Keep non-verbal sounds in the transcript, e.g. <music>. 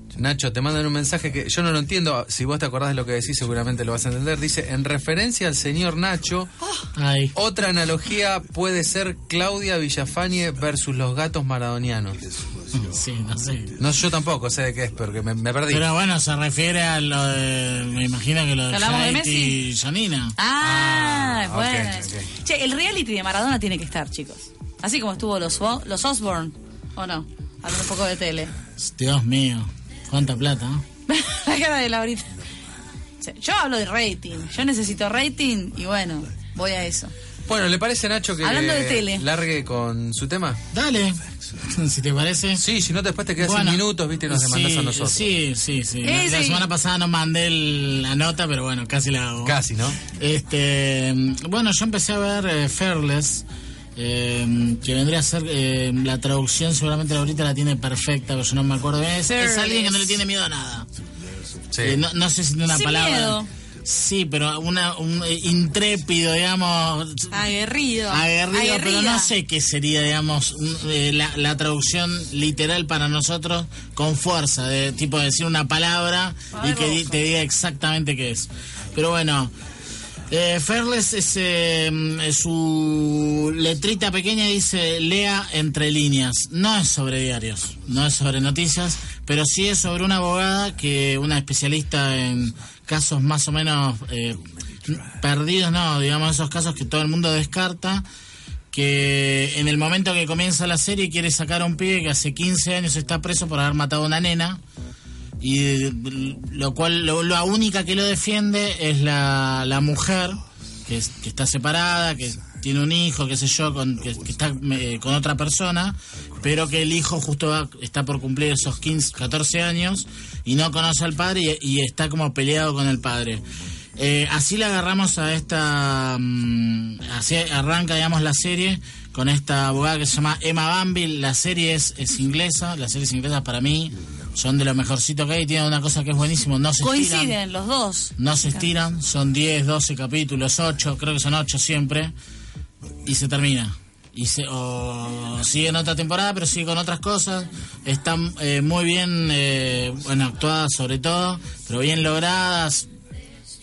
Nacho, te mandan un mensaje que yo no lo entiendo. Si vos te acordás de lo que decís, seguramente lo vas a entender. Dice, en referencia al señor Nacho, Oh. Ay. otra analogía puede ser Claudia Villafañe versus los gatos maradonianos. Sí, no sé. No, yo tampoco sé de qué es, porque me, me perdí. Pero bueno, se refiere a lo de. Me imagino que lo de ¿Hablamos de Flight Messi? y Janina. Ah, Ah, bueno. ok, ok. Che, el reality de Maradona tiene que estar, chicos. Así como estuvo los, Wa- los Osborne, ¿o no? Hablando un poco de tele. Dios mío, cuánta plata. ¿no? <laughs> la cara de Laurita. O sea, Yo hablo de rating, yo necesito rating y bueno, voy a eso. Bueno, ¿le parece, Nacho, que Hablando de tele. largue con su tema? Dale, <laughs> si te parece. Sí, si no, después te quedas Bueno. sin minutos, viste, y nos demandás sí, a nosotros. Sí, sí, sí. Eh, la sí. semana pasada no mandé el- la nota, pero bueno, casi la hago. Casi, ¿no? Este, mm, bueno, yo empecé a ver eh, Fearless, eh, que vendría a ser eh, la traducción, seguramente ahorita la tiene perfecta, pero yo no me acuerdo bien. Es, es alguien que no le tiene miedo a nada. Eh, no, no sé si tiene una Sin palabra. miedo. Sí, pero una, un eh, intrépido, digamos. Aguerrido. Aguerrido, Ah, pero Aguerrida. no sé qué sería, digamos, un- eh, la, la traducción literal para nosotros con fuerza, de tipo decir una palabra y que di- te diga exactamente qué es. Pero bueno, eh, Fairless es eh, mm, su letrita pequeña dice lea entre líneas. No es sobre diarios, no es sobre noticias, pero sí es sobre una abogada que una especialista en casos más o menos eh, perdidos, no, digamos esos casos que todo el mundo descarta que en el momento que comienza la serie quiere sacar a un pibe que hace 15 años está preso por haber matado a una nena y eh, lo cual lo, la única que lo defiende es la, la mujer que, es- que está separada que tiene un hijo qué sé yo con, que, que está eh, con otra persona pero que el hijo justo va- está por cumplir esos 15 14 años y no conoce al padre y, y está como peleado con el padre Eh, así la agarramos a esta mm, así arranca digamos la serie con esta abogada que se llama Emma Bambi la serie es, es inglesa las series inglesas para mí son de lo mejorcito que hay tienen una cosa que es buenísimo no se estiran. Coinciden los dos. No se estiran, son 10, 12 capítulos, 8, creo que son 8 siempre, y se termina. Y se, o sigue en otra temporada, pero sigue con otras cosas. Están eh, muy bien eh, bueno, actuadas, sobre todo, pero bien logradas.